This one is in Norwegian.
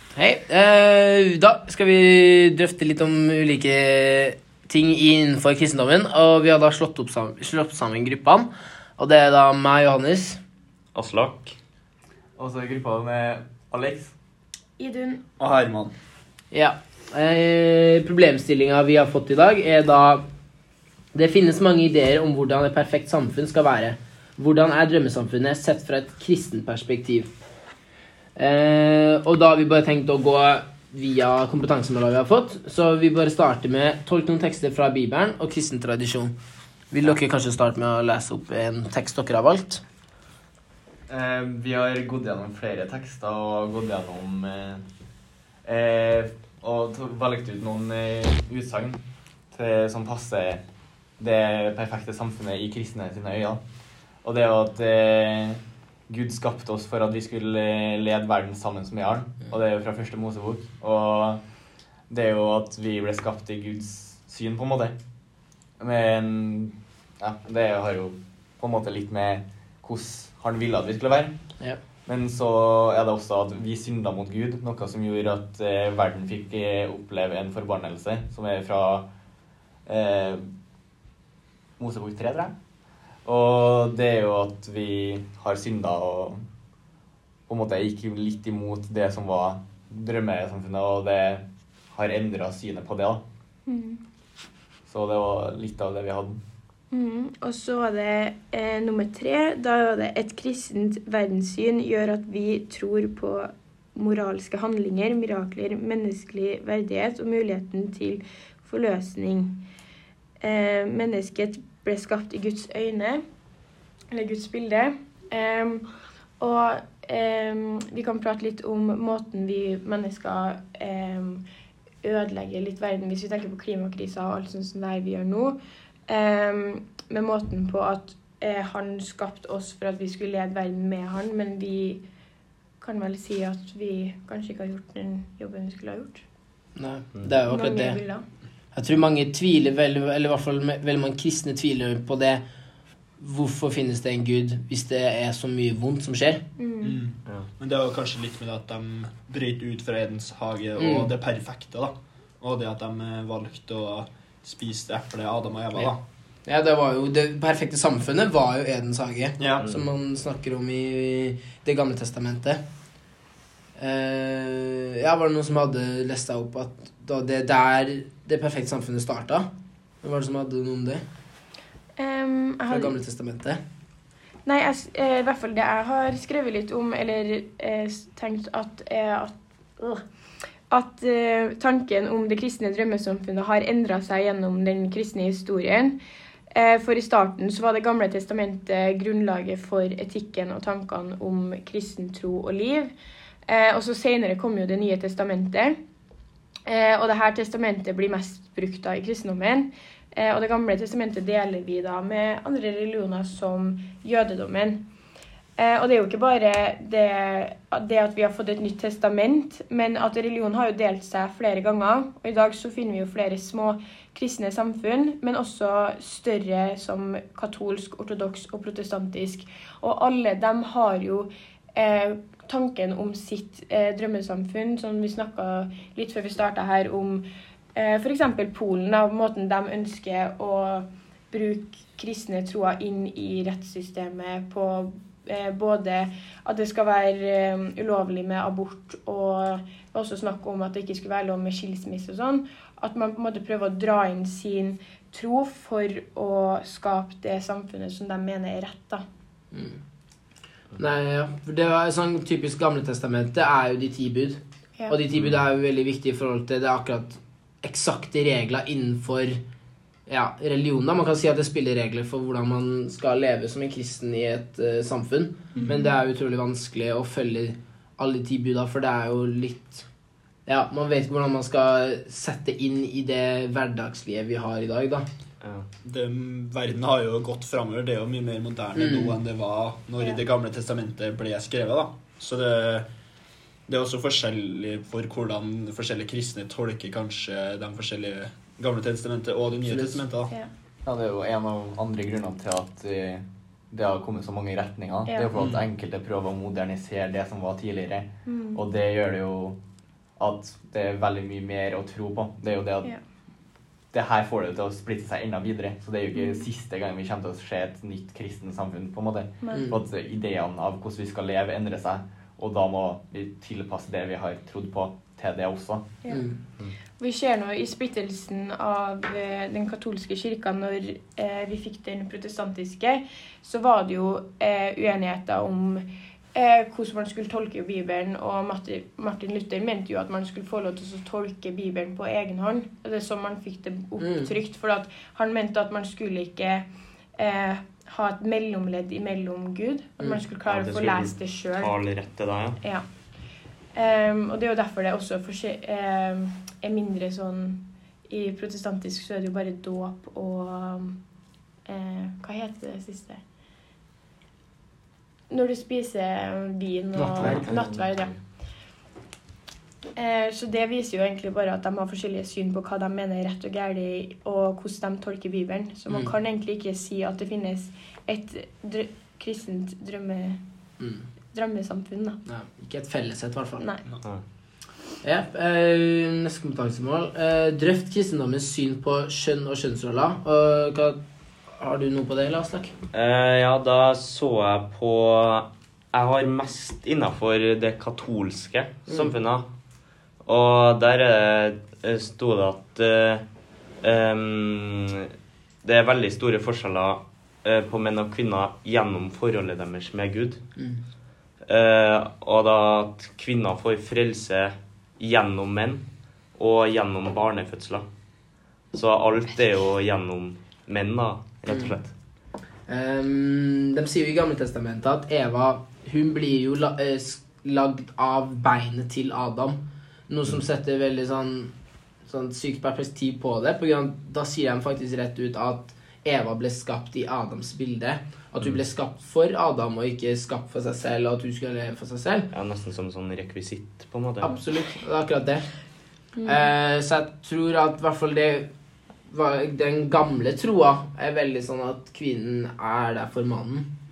Hei. Eh, da skal vi drøfte litt om ulike ting innenfor kristendommen. Og vi har da slått, opp sammen, slått sammen gruppene. Og det er da meg, Johannes. Aslak. Og så er gruppa med Alex. Idun. Og Herman. Ja. Eh, Problemstillinga vi har fått i dag, er da Det finnes mange ideer om hvordan et perfekt samfunn skal være. Hvordan er drømmesamfunnet sett fra et kristent perspektiv? Eh, og da har vi bare tenkt å gå via kompetansemålet vi har fått. Så vi bare starter med tolk noen tekster fra Bibelen og kristen tradisjon. Vil dere kanskje starte med å lese opp en tekst dere har valgt? Eh, vi har gått gjennom flere tekster og gått gjennom eh, eh, Og valgt ut noen eh, utsagn som passer det perfekte samfunnet i kristne sine øyne. Og det er jo at eh, Gud skapte oss for at vi skulle eh, lede verden sammen med han. Og det er jo fra første Mosebok. Og det er jo at vi ble skapt i Guds syn, på en måte. Men ja, det har jo på en måte litt med hvordan han ville at vi skulle være. Ja. Men så er det også at vi synda mot Gud, noe som gjorde at eh, verden fikk eh, oppleve en forbannelse, som er fra eh, Mosebok 3, tror jeg. Og det er jo at vi har synda og på en måte gikk litt imot det som var drømmesamfunnet, og det har endra synet på det. da. Så det var litt av det vi hadde. Mm. Og så var det eh, nummer tre. Da var det et kristent verdenssyn gjør at vi tror på moralske handlinger, mirakler, menneskelig verdighet og muligheten til forløsning. Eh, mennesket ble skapt i Guds øyne, eller Guds bilde. Um, og um, vi kan prate litt om måten vi mennesker um, ødelegger litt verden hvis vi tenker på klimakrisa og alt sånt som det vi gjør nå. med måten på at uh, han skapte oss for at vi skulle lede verden med han, men vi kan vel si at vi kanskje ikke har gjort den jobben vi skulle ha gjort. Nei, det er jo akkurat det. bilder. Jeg tror mange tviler, eller i hvert fall veldig mange kristne tviler på det. Hvorfor finnes det en gud hvis det er så mye vondt som skjer? Mm. Ja. Men det er jo kanskje litt med det at de brøt ut fra Edens hage og Mm. det perfekte, da. Og det at de eh, valgte å spise eplet Adam og Eva, da. Ja, det var jo Det perfekte samfunnet var jo Edens hage, Ja. som man snakker om i Det gamle testamentet. Eh, ja, var det noen som hadde lest deg opp at da det der det perfekte samfunnet starta? Var det som hadde noe om det? Um, Fra hadde... gamle testamentet? Nei, jeg, eh, i hvert fall det jeg har skrevet litt om, eller eh, tenkt at er at, øh, at uh, tanken om det kristne drømmesamfunnet har endra seg gjennom den kristne historien. Uh, for i starten så var Det gamle testamentet grunnlaget for etikken og tankene om kristen tro og liv. Eh, og så Senere kom jo Det nye testamentet. Eh, og det her testamentet blir mest brukt da i kristendommen. Eh, og Det gamle testamentet deler vi da med andre religioner som jødedommen. Eh, og det er jo ikke bare det, det at vi har fått et nytt testament, men at religion har jo delt seg flere ganger. Og i dag så finner vi jo flere små kristne samfunn, men også større som katolsk, ortodoks og protestantisk. Og alle dem har jo eh, tanken om sitt eh, drømmesamfunn, som vi snakka litt før vi starta her, om eh, f.eks. Polen, av måten de ønsker å bruke kristne troa inn i rettssystemet på eh, både at det skal være eh, ulovlig med abort, og også snakk om at det ikke skulle være lov med skilsmisse og sånn. At man på en måte prøver å dra inn sin tro for å skape det samfunnet som de mener er rett. da. Nei, ja. Det var sånn typisk Gamle testamentet er jo de ti bud. Ja. Og de ti bud er jo veldig viktige i forhold til det er akkurat eksakte regler innenfor ja, religion. da. Man kan si at det spiller regler for hvordan man skal leve som en kristen i et uh, samfunn. Men det er utrolig vanskelig å følge alle de ti buda, for det er jo litt Ja, man vet ikke hvordan man skal sette inn i det hverdagslivet vi har i dag, da. Ja. Det, verden har jo gått framover. Det er jo mye mer moderne Mm. nå enn det var når Ja. Det gamle testamentet ble skrevet. da. Så det, det er også forskjellig for hvordan forskjellige kristne tolker kanskje de forskjellige Gamle testamentet og Det nye Absolutt. testamentet. da. Ja. Ja, det er jo en av andre grunnene til at det har kommet så mange retninger. Det er jo fordi at enkelte prøver å modernisere det som var tidligere. Mm. Og det gjør det jo at det er veldig mye mer å tro på. Det er jo det at Ja. Det her får det til å splitte seg enda videre. Så det er jo ikke Mm. siste gang vi kommer til å se et nytt kristent samfunn. på en måte. Mm. For at ideene av hvordan vi skal leve, endrer seg. Og da må vi tilpasse det vi har trodd på, til det også. Ja. Mm. Vi ser nå i splittelsen av eh, den katolske kirka når eh, vi fikk den protestantiske, så var det jo eh, uenigheter om eh, hvordan man skulle tolke Bibelen, og Martin, Martin Luther mente jo at man skulle få lov til å tolke Bibelen på egen hånd. Og det er sånn man fikk det opptrykt, for at han mente at man skulle ikke eh, ha et mellomledd imellom Gud. At man Mm. skulle klare Ja, å få lest det sjøl. Ja. Ja. Ehm, og det er jo derfor det også ehm, er mindre sånn I protestantisk så er det jo bare dåp og eh, Hva heter det siste? Når du spiser vin og Nattverd. Nattverd, ja. Eh, så det viser jo egentlig bare at de har forskjellige syn på hva de mener er rett og galt, og hvordan de tolker Bibelen. Så man Mm. kan egentlig ikke si at det finnes et drø kristent drømme, Mm. drømmesamfunn, da. Ja, ikke et felleshet, i hvert fall. Nei. Ja, eh, neste kompetansemål. Eh, drøft kristendommens syn på kjønn og kjønnsroller. Og hva, har du noe på det, Aslak? Uh, ja, da så jeg på Jeg har mest innafor det katolske Mm. samfunnet. Og der uh, sto det at uh, um, det er veldig store forskjeller eh, på menn og kvinner gjennom forholdet deres med Gud. Mm. Eh, og da at kvinner får frelse gjennom menn og gjennom barnefødsler. Så alt er jo gjennom menn, da, rett og slett. Um, de sier jo i Gamle Testamentet at Eva hun blir jo la, eh, lagd av beinet til Adam. Noe som setter veldig sånn, sånn sykt perspektiv på det. På grunn da sier de faktisk rett ut at Eva ble skapt i Adams bilde. At hun ble skapt for Adam og ikke skapt for seg selv, og at hun skulle leve for seg selv. Ja, Nesten som sånn rekvisitt, på en måte. Absolutt. Det er akkurat det. Eh, så jeg tror at i hvert fall det Den gamle troa er veldig sånn at kvinnen er der for mannen.